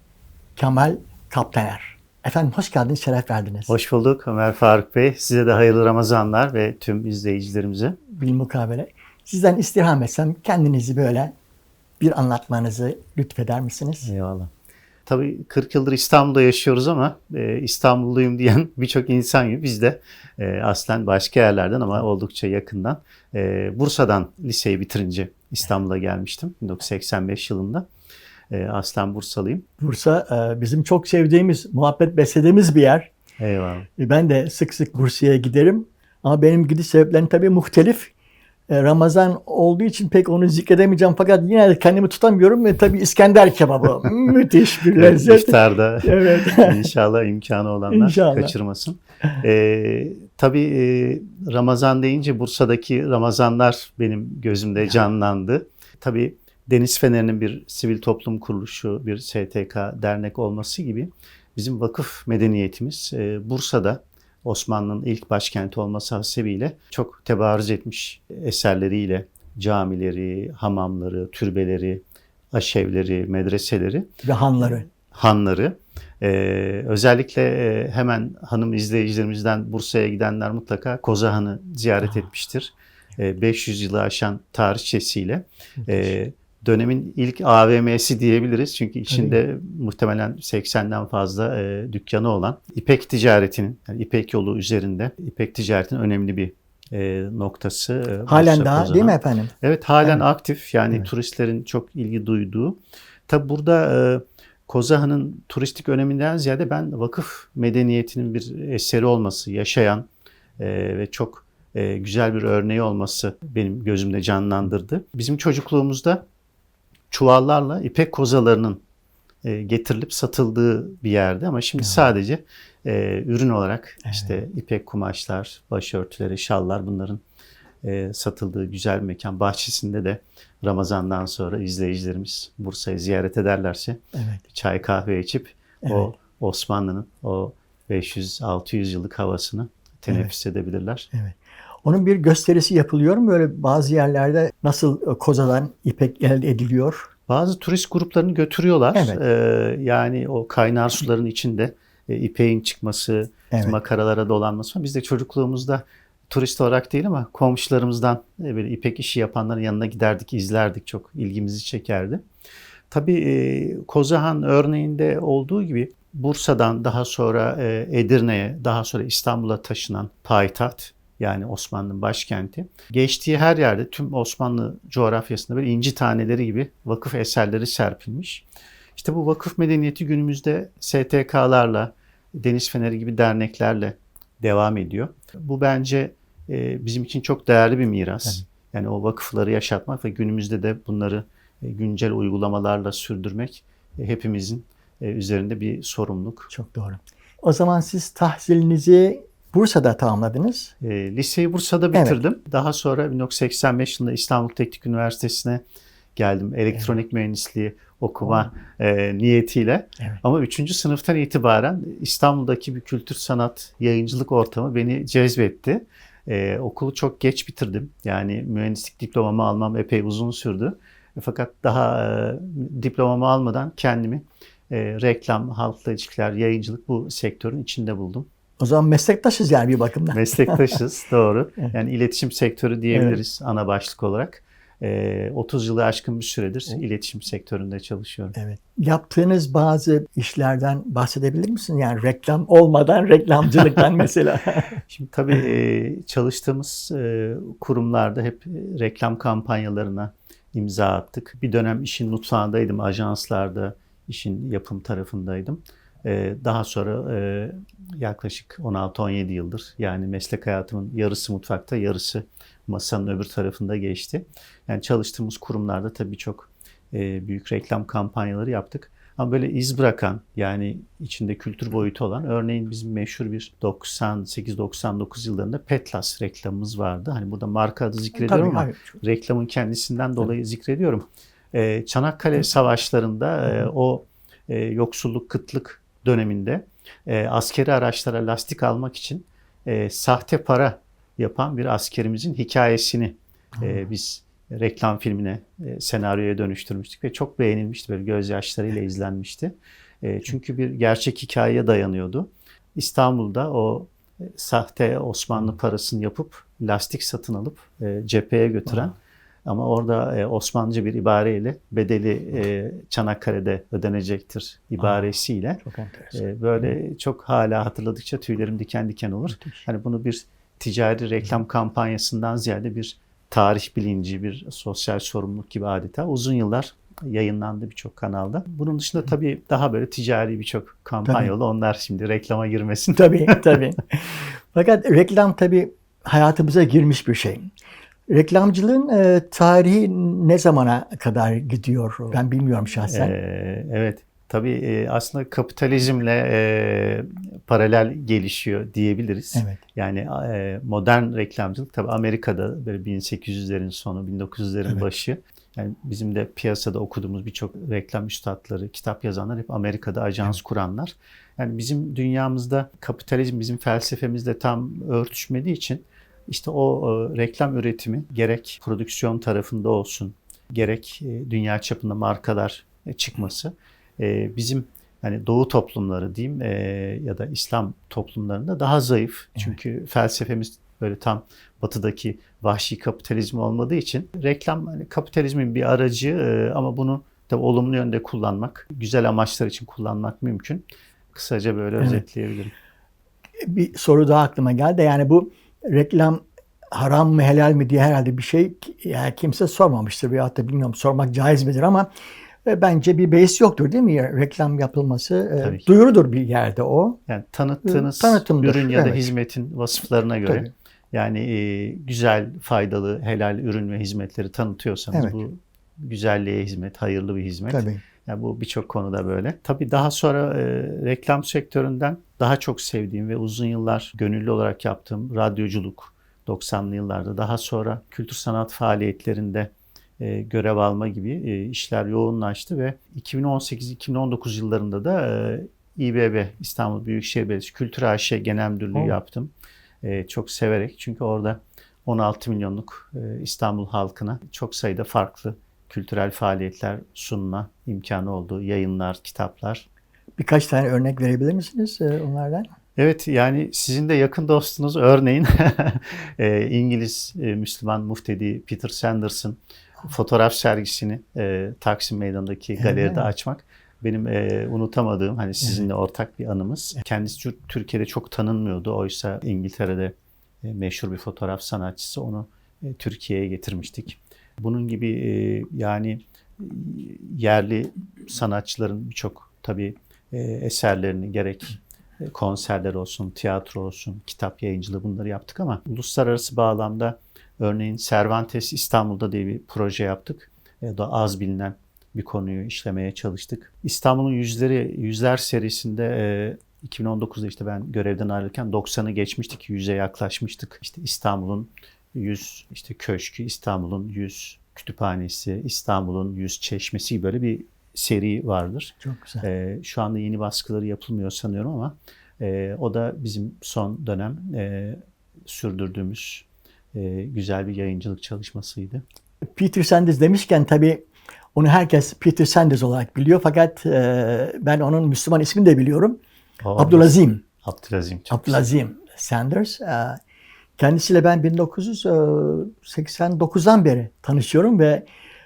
Kemal Kaptaner. Efendim hoş geldiniz, şeref verdiniz. Hoş bulduk Ömer Faruk Bey. Size de hayırlı Ramazanlar ve tüm izleyicilerimize. Bilmukabele. Sizden istirham etsem kendinizi böyle bir anlatmanızı lütfeder misiniz? Eyvallah. Tabii 40 yıldır İstanbul'da yaşıyoruz ama e, İstanbulluyum diyen birçok insan gibi biz de e, aslen başka yerlerden ama oldukça yakından e, Bursa'dan liseyi bitirince İstanbul'a gelmiştim 1985 yılında. E, aslen Bursalıyım. Bursa e, bizim çok sevdiğimiz, muhabbet beslediğimiz bir yer. Eyvallah. E, Ben de sık sık Bursa'ya giderim. Ama benim gidiş sebeplerim tabii muhtelif. E, Ramazan olduğu için pek onu zikredemeyeceğim fakat yine de kendimi tutamıyorum ve tabii İskender kebabı müthiş bir lezzet. İftarda Evet. İnşallah imkanı olanlar İnşallah. kaçırmasın. Ee, tabii e, Ramazan deyince Bursa'daki Ramazanlar benim gözümde canlandı. Tabii Deniz Feneri'nin bir sivil toplum kuruluşu, bir STK, dernek olması gibi bizim vakıf medeniyetimiz e, Bursa'da Osmanlı'nın ilk başkenti olması hasebiyle çok tebarüz etmiş eserleriyle camileri, hamamları, türbeleri, aşevleri, medreseleri Ve hanları. hanları. Ee, özellikle e, hemen hanım izleyicilerimizden Bursa'ya gidenler mutlaka Koza Han'ı ziyaret etmiştir. Ee, 500 yılı aşan tarihçesiyle. Ee, dönemin ilk AVM'si diyebiliriz. Çünkü içinde muhtemelen 80'den fazla e, dükkanı olan İpek ticaretinin, yani İpek yolu üzerinde İpek ticaretinin önemli bir e, noktası. e, Halen daha değil mi efendim? Evet halen Evet. aktif yani Evet. turistlerin çok ilgi duyduğu. Tabi burada e, Kozaha'nın turistik öneminden ziyade ben vakıf medeniyetinin bir eseri olması, yaşayan e, ve çok e, güzel bir örneği olması benim gözümde canlandırdı. Bizim çocukluğumuzda çuvallarla ipek kozalarının e, getirilip satıldığı bir yerde ama şimdi Ya. sadece e, ürün olarak Evet. işte ipek kumaşlar, başörtüleri, şallar bunların e, satıldığı güzel bir mekan. Bahçesinde de Ramazan'dan sonra izleyicilerimiz Bursa'yı ziyaret ederlerse Evet. çay kahve içip o Osmanlı'nın o 500-600 yıllık havasını teneffüs edebilirler. Onun bir gösterisi yapılıyor mu? Böyle bazı yerlerde nasıl e, kozadan ipek elde ediliyor? Bazı turist gruplarını götürüyorlar. Evet. Ee, yani o kaynar suların içinde e, ipeğin çıkması, Evet. makaralara dolanması. Biz de çocukluğumuzda turist olarak değil ama komşularımızdan e, böyle ipek işi yapanların yanına giderdik, izlerdik. Çok ilgimizi çekerdi. Tabii e, Kozahan örneğinde olduğu gibi Bursa'dan daha sonra e, Edirne'ye, daha sonra İstanbul'a taşınan payitaht yani Osmanlı'nın başkenti. Geçtiği her yerde tüm Osmanlı coğrafyasında böyle inci taneleri gibi vakıf eserleri serpilmiş. İşte bu vakıf medeniyeti günümüzde STK'larla, Deniz Feneri gibi derneklerle devam ediyor. Bu bence e, bizim için çok değerli bir miras. Evet. Yani o vakıfları yaşatmak ve günümüzde de bunları e, güncel uygulamalarla sürdürmek e, hepimizin üzerinde bir sorumluluk. Çok doğru. O zaman siz tahsilinizi Bursa'da tamamladınız. E, liseyi Bursa'da Evet. bitirdim. Daha sonra 1985 yılında İstanbul Teknik Üniversitesi'ne geldim. Elektronik mühendisliği okuma e, niyetiyle. Evet. Ama 3. sınıftan itibaren İstanbul'daki bir kültür sanat yayıncılık ortamı beni cezbetti. E, okulu çok geç bitirdim. Yani mühendislik diplomamı almam epey uzun sürdü. Fakat daha e, diplomamı almadan kendimi e, reklam, halkla ilişkiler, yayıncılık bu sektörün içinde buldum. O zaman meslektaşız yani bir bakımdan. Meslektaşız doğru. Evet. Yani iletişim sektörü diyebiliriz ana başlık olarak. Ee, 30 yılı aşkın bir süredir iletişim sektöründe çalışıyorum. Evet. Yaptığınız bazı işlerden bahsedebilir misin? Yani reklam olmadan reklamcılıktan mesela. Şimdi tabii e, çalıştığımız e, kurumlarda hep e, reklam kampanyalarına imza attık. Bir dönem işin mutfağındaydım, ajanslarda işin yapım tarafındaydım. E, Daha sonra e, yaklaşık 16-17 yıldır yani meslek hayatımın yarısı mutfakta, yarısı masanın öbür tarafında geçti. Yani çalıştığımız kurumlarda tabii çok e, büyük reklam kampanyaları yaptık. Ama böyle iz bırakan yani içinde kültür boyutu olan örneğin bizim meşhur bir 98-99 yıllarında Petlas reklamımız vardı. Hani burada marka adı zikrediyorum Tabii, ama hayır. reklamın kendisinden dolayı zikrediyorum. Ee, Çanakkale Savaşları'nda e, o e, yoksulluk, kıtlık döneminde e, askeri araçlara lastik almak için e, sahte para yapan bir askerimizin hikayesini e, biz reklam filmine, e, senaryoya dönüştürmüştük ve çok beğenilmişti. Böyle gözyaşlarıyla izlenmişti. E, çünkü bir gerçek hikayeye dayanıyordu. İstanbul'da o e, sahte Osmanlı parasını yapıp lastik satın alıp e, cepheye götüren ama orada e, Osmanlıca bir ibareyle bedeli e, Çanakkale'de ödenecektir ibaresiyle Çok enteresan. e, böyle çok hala hatırladıkça tüylerim diken diken olur. Müthiş. Hani bunu bir ticari reklam kampanyasından ziyade bir tarih bilinci, bir sosyal sorumluluk gibi adeta uzun yıllar yayınlandı birçok kanalda. Bunun dışında tabii daha böyle ticari birçok kampanya oldu. Onlar şimdi reklama girmesin. Tabii tabii. Fakat reklam tabii hayatımıza girmiş bir şey. Reklamcılığın e, tarihi ne zamana kadar gidiyor? Ben bilmiyorum şahsen. Ee, evet. Tabii e, aslında kapitalizmle e, paralel gelişiyor diyebiliriz. evet. Yani e, modern reklamcılık tabii Amerika'da böyle 1800'lerin sonu, 1900'lerin Evet. başı. Yani bizim de piyasada okuduğumuz birçok reklam üstadları, kitap yazanlar hep Amerika'da ajans kuranlar. Yani bizim dünyamızda kapitalizm bizim felsefemizle tam örtüşmediği için işte o e, reklam üretimi gerek prodüksiyon tarafında olsun, gerek e, dünya çapında markalar e, çıkması bizim hani Doğu toplumları diyeyim ya da İslam toplumlarında daha zayıf. Çünkü felsefemiz böyle tam batıdaki vahşi kapitalizm olmadığı için reklam hani kapitalizmin bir aracı ama bunu da olumlu yönde kullanmak, güzel amaçlar için kullanmak mümkün. Kısaca böyle Evet. özetleyebilirim. Bir soru daha aklıma geldi. Yani bu reklam haram mı helal mi diye herhalde bir şey yani kimse sormamıştır veyahut da bilmiyorum sormak caiz midir ama e, bence bir beis yoktur değil mi? Reklam yapılması e, Tabii ki. duyurudur bir yerde o. Yani tanıttığınız Tanıtımdır, ürün ya da evet. hizmetin vasıflarına göre Tabii. yani e, güzel, faydalı, helal ürün ve hizmetleri tanıtıyorsanız Evet. bu güzelliğe hizmet, hayırlı bir hizmet. Tabii. Yani bu birçok konuda böyle. Tabii daha sonra e, reklam sektöründen daha çok sevdiğim ve uzun yıllar gönüllü olarak yaptığım radyoculuk 90'lı yıllarda daha sonra kültür sanat faaliyetlerinde e, görev alma gibi e, işler yoğunlaştı ve 2018-2019 yıllarında da e, İBB İstanbul Büyükşehir Belediyesi Kültür AŞ Genel Müdürlüğü Oh. yaptım. E, çok severek çünkü orada 16 milyonluk e, İstanbul halkına çok sayıda farklı kültürel faaliyetler sunma imkanı oldu. Yayınlar, kitaplar. Birkaç tane örnek verebilir misiniz e, onlardan? Evet yani sizin de yakın dostunuz örneğin e, İngiliz e, Müslüman muftedi Peter Sanderson fotoğraf sergisini Taksim Meydanı'ndaki galeride açmak benim e, unutamadığım hani sizinle ortak bir anımız. Kendisi Tür- Türkiye'de çok tanınmıyordu. Oysa İngiltere'de e, meşhur bir fotoğraf sanatçısı onu e, Türkiye'ye getirmiştik. Bunun gibi e, yani e, yerli sanatçıların birçok tabii e, eserlerini gerek e, konserler olsun, tiyatro olsun, kitap yayıncılığı bunları yaptık ama uluslararası bağlamda örneğin Cervantes İstanbul'da diye bir proje yaptık. E, da az bilinen bir konuyu işlemeye çalıştık. İstanbul'un Yüzleri Yüzler serisinde e, 2019'da işte ben görevden ayrılırken 90'ı geçmiştik, 100'e yaklaşmıştık. İşte İstanbul'un 100 işte köşkü, İstanbul'un 100 kütüphanesi, İstanbul'un 100 çeşmesi gibi böyle bir seri vardır. Çok güzel. Ee, şu anda yeni baskıları yapılmıyor sanıyorum ama e, o da bizim son dönem e, sürdürdüğümüz e, güzel bir yayıncılık çalışmasıydı. Peter Sanders demişken tabii onu herkes Peter Sanders olarak biliyor fakat e, ben onun Müslüman ismini de biliyorum. O- Abdülazim. Abdülazim. Abdülazim Sanders. E, Kendisiyle ben 1989'dan beri tanışıyorum ve